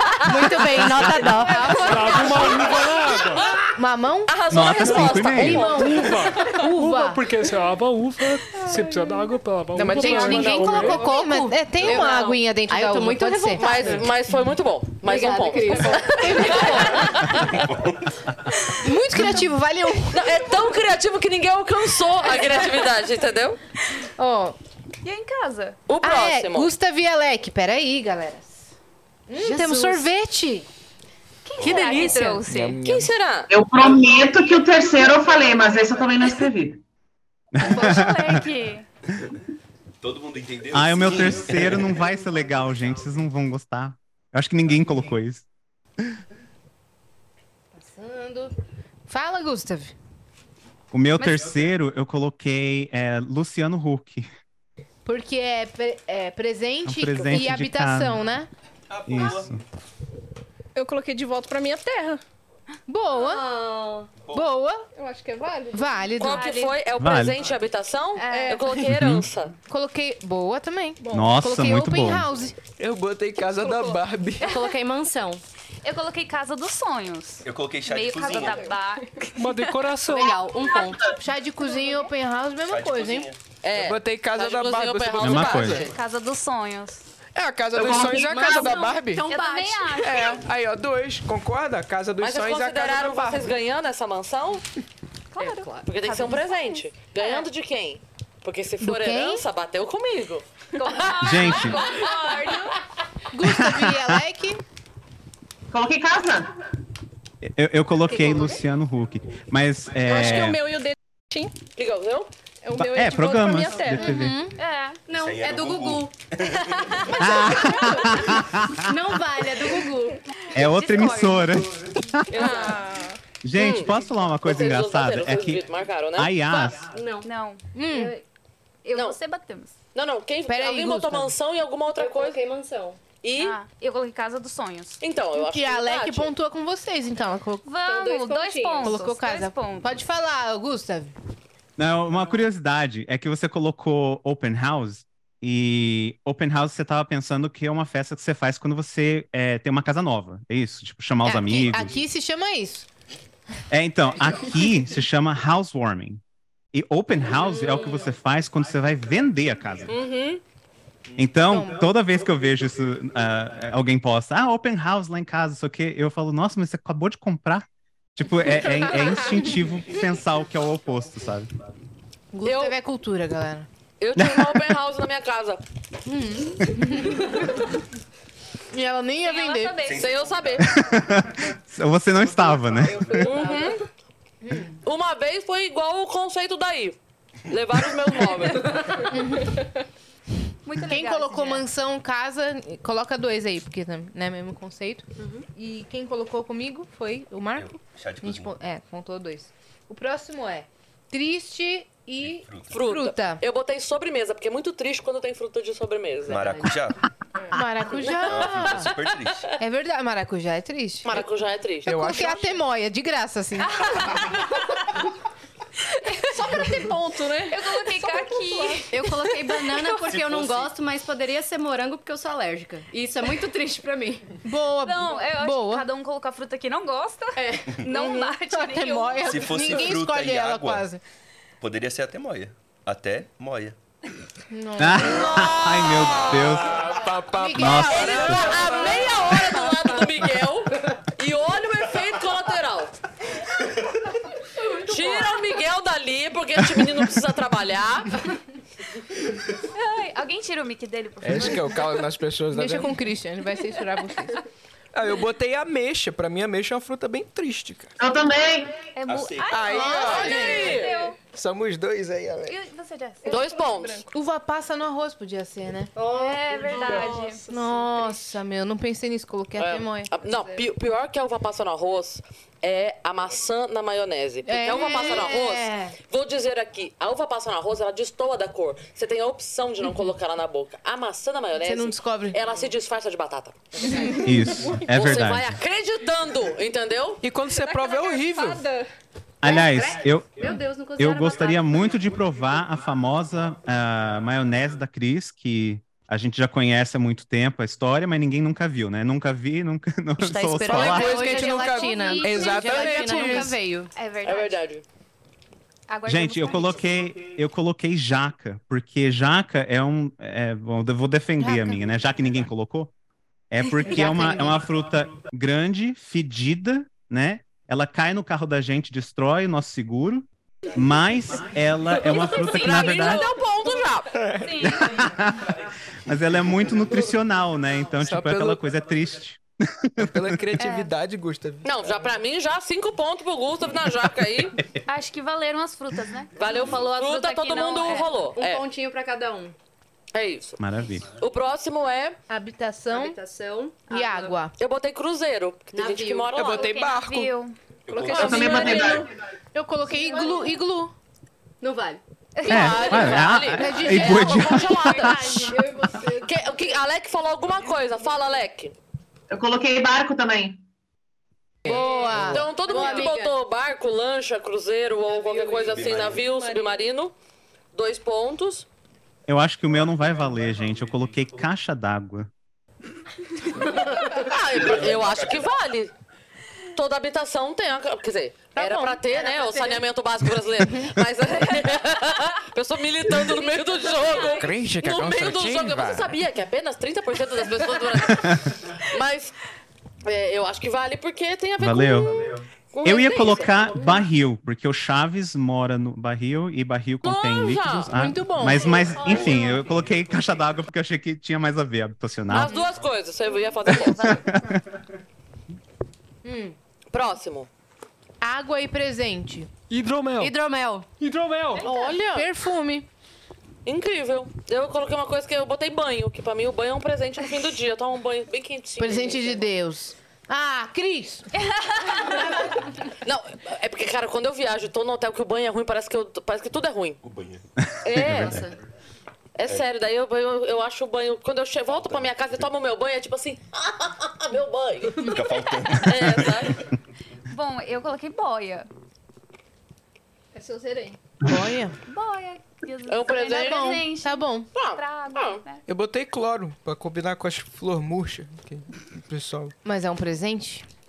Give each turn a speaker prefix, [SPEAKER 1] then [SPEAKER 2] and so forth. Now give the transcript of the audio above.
[SPEAKER 1] bem, nota dó.
[SPEAKER 2] Tava uma uva na água.
[SPEAKER 1] Mamão?
[SPEAKER 3] Arrasou na
[SPEAKER 4] Nota cinco
[SPEAKER 3] resposta.
[SPEAKER 4] e meio.
[SPEAKER 3] Um ponto.
[SPEAKER 2] Uva.
[SPEAKER 1] Uva.
[SPEAKER 2] Uva, porque você lava uva, você precisa da água pra lavar uva.
[SPEAKER 5] Não, mas gente,
[SPEAKER 2] pra
[SPEAKER 1] Ninguém
[SPEAKER 2] mandar
[SPEAKER 1] colocou
[SPEAKER 2] uva.
[SPEAKER 1] coco. Mas, é, tem
[SPEAKER 6] Eu
[SPEAKER 1] uma
[SPEAKER 6] não.
[SPEAKER 1] aguinha dentro
[SPEAKER 3] Ah,
[SPEAKER 6] Ai,
[SPEAKER 1] da
[SPEAKER 6] Ah, eu tô
[SPEAKER 1] uva,
[SPEAKER 6] muito
[SPEAKER 1] pode ser.
[SPEAKER 6] revoltada.
[SPEAKER 3] Mas, mas foi muito bom. Mais um
[SPEAKER 6] Obrigada,
[SPEAKER 3] ponto.
[SPEAKER 6] Cris.
[SPEAKER 1] Muito criativo, valeu.
[SPEAKER 3] Não, é tão criativo que ninguém alcançou a criatividade, entendeu?
[SPEAKER 1] Ó,
[SPEAKER 7] E aí em casa?
[SPEAKER 3] O
[SPEAKER 1] ah, é,
[SPEAKER 3] próximo.
[SPEAKER 1] Gustav e Alec. Peraí, galera. Hum, temos sorvete.
[SPEAKER 7] Quem que será delícia. que trouxe?
[SPEAKER 3] Quem será?
[SPEAKER 8] Eu prometo que o terceiro eu falei, mas esse eu também não escrevi.
[SPEAKER 7] Poxa, Leque.
[SPEAKER 9] Todo mundo entendeu?
[SPEAKER 4] Ah, o meu
[SPEAKER 9] Sim.
[SPEAKER 4] terceiro não vai ser legal, gente. Vocês não vão gostar. Eu acho que ninguém colocou isso.
[SPEAKER 1] Fala, Gustav.
[SPEAKER 4] O meu terceiro, eu coloquei é, Luciano Huck.
[SPEAKER 1] Porque é, pre- é presente,
[SPEAKER 4] É um presente
[SPEAKER 1] e
[SPEAKER 4] de casa.
[SPEAKER 1] habitação, né?
[SPEAKER 4] Isso.
[SPEAKER 10] Eu coloquei de volta pra minha terra.
[SPEAKER 1] Boa,
[SPEAKER 6] Oh.
[SPEAKER 1] boa,
[SPEAKER 10] Eu acho que é válido.
[SPEAKER 1] válido.
[SPEAKER 3] Qual que foi? É o
[SPEAKER 4] Vale.
[SPEAKER 3] presente e habitação?
[SPEAKER 7] É.
[SPEAKER 3] Eu coloquei herança.
[SPEAKER 1] Coloquei boa também.
[SPEAKER 4] Nossa,
[SPEAKER 1] Coloquei
[SPEAKER 4] muito
[SPEAKER 1] open
[SPEAKER 4] bom.
[SPEAKER 1] house.
[SPEAKER 5] Eu botei casa da Barbie.
[SPEAKER 6] Eu coloquei mansão.
[SPEAKER 7] Eu coloquei casa dos sonhos.
[SPEAKER 9] Eu coloquei chá
[SPEAKER 7] Meio
[SPEAKER 9] de
[SPEAKER 7] casa
[SPEAKER 9] cozinha.
[SPEAKER 7] da barca.
[SPEAKER 2] Uma decoração.
[SPEAKER 6] Legal, um ponto.
[SPEAKER 1] Chá de cozinha e open house, mesma
[SPEAKER 9] Chá de
[SPEAKER 1] coisa, hein?
[SPEAKER 9] cozinha.
[SPEAKER 3] É.
[SPEAKER 5] Eu botei casa
[SPEAKER 3] Chá de
[SPEAKER 5] da
[SPEAKER 3] cozinha,
[SPEAKER 5] Barbie.
[SPEAKER 3] open
[SPEAKER 5] Você
[SPEAKER 3] house,
[SPEAKER 5] botou
[SPEAKER 4] Mesma
[SPEAKER 5] casa.
[SPEAKER 4] coisa.
[SPEAKER 7] Casa dos sonhos.
[SPEAKER 5] É, a casa
[SPEAKER 8] Eu
[SPEAKER 5] dos sonhos é a casa da
[SPEAKER 7] um,
[SPEAKER 11] Não,
[SPEAKER 5] Barbie?
[SPEAKER 11] Então
[SPEAKER 7] Eu também
[SPEAKER 11] bate.
[SPEAKER 7] acho.
[SPEAKER 5] É, aí ó, dois, concorda? A casa dos
[SPEAKER 3] Mas vocês
[SPEAKER 5] sonhos é a casa
[SPEAKER 3] consideraram
[SPEAKER 5] da Barbie.
[SPEAKER 3] vocês ganhando essa mansão?
[SPEAKER 7] Claro.
[SPEAKER 3] Porque tem que ser um presente. Ganhando de quem? Porque se for
[SPEAKER 1] quem?
[SPEAKER 3] herança, bateu comigo.
[SPEAKER 4] Gente,
[SPEAKER 1] Gustav e Alec.
[SPEAKER 8] Coloquei casa.
[SPEAKER 4] eu, eu coloquei Luciano Huck. Mas é.
[SPEAKER 10] Eu acho que o meu e o dele.
[SPEAKER 3] Legal, viu?
[SPEAKER 10] É, o meu e
[SPEAKER 4] é,
[SPEAKER 10] de volta pra
[SPEAKER 4] programas
[SPEAKER 10] minha terra.
[SPEAKER 4] de TV.
[SPEAKER 7] É.
[SPEAKER 6] Não,
[SPEAKER 9] aí era
[SPEAKER 6] é do
[SPEAKER 9] o Gugu.
[SPEAKER 6] Gugu. Não vale, é do Gugu.
[SPEAKER 4] É outra emissora.
[SPEAKER 3] Ah,
[SPEAKER 4] Gente, posso falar uma coisa
[SPEAKER 3] vocês não
[SPEAKER 4] engraçada?
[SPEAKER 3] bateram,
[SPEAKER 4] É
[SPEAKER 3] vocês
[SPEAKER 4] que
[SPEAKER 9] Tá
[SPEAKER 3] marcaram, né?
[SPEAKER 4] a Yas.
[SPEAKER 6] Não.
[SPEAKER 7] Tá. Não. Hum. Eu, eu
[SPEAKER 3] Não.
[SPEAKER 7] você batemos.
[SPEAKER 3] Não, não. Quem,
[SPEAKER 1] Pera aí,
[SPEAKER 3] alguém botou
[SPEAKER 1] Gustavo.
[SPEAKER 3] mansão e alguma outra
[SPEAKER 6] Eu
[SPEAKER 3] coisa.
[SPEAKER 6] coloquei mansão.
[SPEAKER 3] E.
[SPEAKER 7] Ah, eu coloquei casa dos sonhos.
[SPEAKER 3] Então, eu acho que.
[SPEAKER 1] E Alec
[SPEAKER 3] bate.
[SPEAKER 1] pontua com vocês, então. Ela colocou,
[SPEAKER 7] Vamos,
[SPEAKER 6] dois
[SPEAKER 7] dois,
[SPEAKER 6] pontinhos.
[SPEAKER 7] pontos.
[SPEAKER 1] colocou casa.
[SPEAKER 7] Dois pontos.
[SPEAKER 1] Pode falar, Gustav.
[SPEAKER 4] Não, uma curiosidade é que você colocou Open House. E Open House você tava pensando que é uma festa que você faz quando você é, tem uma casa nova. É isso? Tipo, chamar os
[SPEAKER 1] aqui,
[SPEAKER 4] amigos.
[SPEAKER 1] Aqui se chama isso.
[SPEAKER 4] É, então, aqui se chama housewarming. E open
[SPEAKER 3] Ah.
[SPEAKER 4] house é o que você faz quando você vai vender a casa.
[SPEAKER 9] Uhum.
[SPEAKER 4] Então, toda vez que eu vejo isso, ah, alguém posta, ah, open house lá em casa, só que eu falo, nossa, mas você acabou de comprar. Tipo, é, é- é instintivo pensar o que é o oposto, sabe?
[SPEAKER 1] Gustav é cultura, galera.
[SPEAKER 3] Eu tinha uma open house na minha casa.
[SPEAKER 7] Hum.
[SPEAKER 1] E ela nem ia
[SPEAKER 7] Ela
[SPEAKER 1] vender.
[SPEAKER 7] também.
[SPEAKER 3] Sem eu saber.
[SPEAKER 4] Você não estava, né?
[SPEAKER 1] Uhum.
[SPEAKER 3] Uma vez foi igual o conceito daí. Levaram os meus móveis.
[SPEAKER 7] Muito legal.
[SPEAKER 1] Quem colocou
[SPEAKER 7] esse dia.
[SPEAKER 1] mansão, casa, coloca dois aí, porque né, mesmo conceito.
[SPEAKER 7] Uhum.
[SPEAKER 1] E quem colocou comigo foi o Marco.
[SPEAKER 9] Chá de
[SPEAKER 1] A gente
[SPEAKER 9] cozinha.
[SPEAKER 1] pon- é, contou dois. O próximo é triste e
[SPEAKER 3] Fruta.
[SPEAKER 1] Fruta.
[SPEAKER 3] Eu botei sobremesa, porque é muito triste quando tem fruta de sobremesa.
[SPEAKER 9] Maracujá.
[SPEAKER 1] é maracujá.
[SPEAKER 9] É Super triste.
[SPEAKER 1] É verdade, maracujá é triste.
[SPEAKER 3] Maracujá é triste.
[SPEAKER 1] Eu
[SPEAKER 5] Eu
[SPEAKER 1] coloquei
[SPEAKER 5] acho-
[SPEAKER 1] a temoia, de graça, assim.
[SPEAKER 10] Só pra ter ponto, né?
[SPEAKER 7] Eu coloquei caqui.
[SPEAKER 6] Eu coloquei banana porque eu não gosto, mas poderia ser morango porque eu sou alérgica. E isso é muito triste pra mim.
[SPEAKER 1] Boa,
[SPEAKER 7] Não, eu acho que
[SPEAKER 1] boa.
[SPEAKER 7] cada um coloca a fruta que não gosta. É, Não bate
[SPEAKER 1] A
[SPEAKER 7] nenhum.
[SPEAKER 1] temoia,
[SPEAKER 9] Se fosse
[SPEAKER 1] ninguém
[SPEAKER 9] fruta
[SPEAKER 1] escolhe
[SPEAKER 9] e
[SPEAKER 1] ela
[SPEAKER 9] água.
[SPEAKER 1] quase.
[SPEAKER 9] Poderia ser até moia. Até moia.
[SPEAKER 4] Ai, meu Deus.
[SPEAKER 3] Miguel,
[SPEAKER 4] Nossa.
[SPEAKER 3] ele tá a meia hora do lado do Miguel e olha o efeito colateral. Tira o Miguel dali, porque esse menino precisa trabalhar.
[SPEAKER 7] Ai, alguém tira o mic dele, por
[SPEAKER 5] É
[SPEAKER 7] favor.
[SPEAKER 5] isso que eu calo nas pessoas.
[SPEAKER 1] Deixa
[SPEAKER 5] né?
[SPEAKER 1] com o Christian, ele vai censurar vocês.
[SPEAKER 5] Ah, eu botei ameixa. Pra mim, ameixa é uma fruta bem triste, cara.
[SPEAKER 8] Eu também.
[SPEAKER 7] É mu...
[SPEAKER 5] Aceito.
[SPEAKER 7] Ai,
[SPEAKER 5] Aí, ó.
[SPEAKER 7] olha aí.
[SPEAKER 5] Somos dois aí, galera.
[SPEAKER 7] E você, Jess?
[SPEAKER 3] Dois pontos.
[SPEAKER 1] Uva passa no arroz podia ser, né?
[SPEAKER 7] É verdade.
[SPEAKER 1] Nossa, meu, não pensei nisso, coloquei até moia.
[SPEAKER 3] Ah, Não, pi- pior que a uva passa no arroz é a maçã na maionese. Porque
[SPEAKER 1] É.
[SPEAKER 3] a uva passa no arroz, vou dizer aqui, a uva passa no arroz, ela destoa da cor. Você tem a opção de não colocar ela na boca. A maçã na maionese,
[SPEAKER 1] Uhum. Você não descobre.
[SPEAKER 3] ela se disfarça de batata.
[SPEAKER 4] Isso, é
[SPEAKER 3] Você vai
[SPEAKER 4] verdade.
[SPEAKER 3] acreditando, entendeu?
[SPEAKER 5] E quando você prova, é horrível.
[SPEAKER 4] Aliás, eu,
[SPEAKER 6] Meu Deus, não considero
[SPEAKER 4] eu gostaria muito de provar a famosa ah, maionese da Cris, que a gente já conhece há muito tempo a história, mas ninguém nunca viu, né? Nunca vi, nunca não
[SPEAKER 6] Tá
[SPEAKER 4] só ouço
[SPEAKER 6] esperando
[SPEAKER 4] falar.
[SPEAKER 6] até
[SPEAKER 5] Coisa
[SPEAKER 6] hoje
[SPEAKER 5] que a
[SPEAKER 6] a
[SPEAKER 5] gente nunca-
[SPEAKER 6] gelatina.
[SPEAKER 5] Exatamente
[SPEAKER 6] A gelatina nunca
[SPEAKER 5] isso.
[SPEAKER 6] veio.
[SPEAKER 7] É
[SPEAKER 3] É
[SPEAKER 7] verdade.
[SPEAKER 3] verdade.
[SPEAKER 7] Agora
[SPEAKER 4] Gente, eu
[SPEAKER 7] vamos pra
[SPEAKER 4] coloquei, eu coloquei jaca, porque jaca é um. é, bom, eu vou defender a minha, né? Já que ninguém colocou. É porque é uma, é uma fruta grande, fedida, né? Ela cai no carro da gente, destrói o nosso seguro, mas ela é uma fruta que, na
[SPEAKER 3] Ali já
[SPEAKER 4] verdade,
[SPEAKER 3] deu ponto já.
[SPEAKER 4] mas ela é muito nutricional, né? Então,
[SPEAKER 5] Só
[SPEAKER 4] tipo, é
[SPEAKER 5] pelo-
[SPEAKER 4] aquela coisa triste.
[SPEAKER 5] Pela criatividade, Gustavo.
[SPEAKER 3] Não, já pra mim, já cinco pontos pro Gustavo na jaca aí.
[SPEAKER 7] Acho que valeram as frutas, né?
[SPEAKER 3] Valeu, falou a fruta,
[SPEAKER 6] fruta que
[SPEAKER 3] todo
[SPEAKER 6] não-
[SPEAKER 3] mundo
[SPEAKER 6] é.
[SPEAKER 3] rolou.
[SPEAKER 6] Um
[SPEAKER 3] É,
[SPEAKER 6] pontinho pra cada um.
[SPEAKER 3] é isso.
[SPEAKER 4] Maravilha.
[SPEAKER 3] O próximo é,
[SPEAKER 1] Habitação
[SPEAKER 6] Habitação
[SPEAKER 1] e água.
[SPEAKER 3] eu botei cruzeiro, porque tem gente que
[SPEAKER 6] Navio.
[SPEAKER 3] mora
[SPEAKER 5] Eu
[SPEAKER 3] lá.
[SPEAKER 5] botei
[SPEAKER 7] Coloquei
[SPEAKER 5] barco.
[SPEAKER 7] navio.
[SPEAKER 6] Coloquei
[SPEAKER 8] Eu também
[SPEAKER 6] chaveiro,
[SPEAKER 8] botei barco.
[SPEAKER 1] Eu coloquei iglu, iglu.
[SPEAKER 6] Não vale.
[SPEAKER 4] É, é, é,
[SPEAKER 1] Mas de
[SPEAKER 4] é igual de-
[SPEAKER 3] Gelada, congelada.
[SPEAKER 6] Eu e você.
[SPEAKER 3] Que, o que, Alec falou alguma coisa. Fala, Alec.
[SPEAKER 8] Eu coloquei barco também.
[SPEAKER 1] Boa.
[SPEAKER 3] Então, todo
[SPEAKER 6] Boa,
[SPEAKER 3] mundo que
[SPEAKER 6] amiga.
[SPEAKER 3] botou barco, lancha, cruzeiro ou qualquer coisa assim, navio, submarino, dois pontos.
[SPEAKER 4] Eu acho que o meu não vai valer, gente. Eu coloquei caixa d'água.
[SPEAKER 3] Ah, eu, eu acho que vale. Toda habitação tem, a- quer dizer, era pra ter, né, o saneamento básico brasileiro. Mas a pessoa militando no meio do jogo.
[SPEAKER 5] Crítica
[SPEAKER 3] no meio do jogo.
[SPEAKER 5] construtiva.
[SPEAKER 3] Você sabia que apenas 30% das pessoas do Brasil... Mas é, eu acho que vale porque tem a ver
[SPEAKER 4] Valeu.
[SPEAKER 3] com... com
[SPEAKER 4] Eu ia
[SPEAKER 3] residência.
[SPEAKER 4] colocar barril, porque o Chaves mora no barril e barril contém
[SPEAKER 3] Nossa,
[SPEAKER 4] líquidos. Ah,
[SPEAKER 1] muito bom.
[SPEAKER 4] Mas, mas, enfim, eu coloquei caixa d'água porque eu achei que tinha mais a ver habitacional.
[SPEAKER 3] As duas coisas, você ia fazer ponto. Hum, Próximo.
[SPEAKER 1] Água e presente.
[SPEAKER 2] Hidromel.
[SPEAKER 6] Hidromel.
[SPEAKER 2] Hidromel.
[SPEAKER 3] Olha,
[SPEAKER 1] Perfume.
[SPEAKER 3] incrível. Eu coloquei uma coisa que eu botei banho, que pra mim o banho é um presente no fim do dia. Eu tomo um banho bem quentinho.
[SPEAKER 1] Presente de Deus. Ah, Cris.
[SPEAKER 3] Não, é porque, cara, quando eu viajo, tô no hotel que o banho é ruim, parece que, eu, parece que tudo é ruim.
[SPEAKER 9] O banheiro.
[SPEAKER 3] É, é sério. Daí eu, eu, eu acho o banho... Quando eu che- volto pra minha casa e tomo meu banho, é tipo assim... meu banho.
[SPEAKER 9] Fica faltando.
[SPEAKER 3] É, sabe?
[SPEAKER 7] Bom, eu coloquei boia.
[SPEAKER 10] É seu zerei.
[SPEAKER 1] Olha.
[SPEAKER 7] Boia. Jesus,
[SPEAKER 3] É um
[SPEAKER 12] né,
[SPEAKER 3] presente.
[SPEAKER 7] melhor presente.
[SPEAKER 1] Tá bom.
[SPEAKER 7] Pra
[SPEAKER 3] Ah,
[SPEAKER 7] água,
[SPEAKER 3] ah,
[SPEAKER 7] né?
[SPEAKER 5] Eu botei cloro, pra combinar com as flor murcha. que o pessoal...
[SPEAKER 1] Mas é um presente?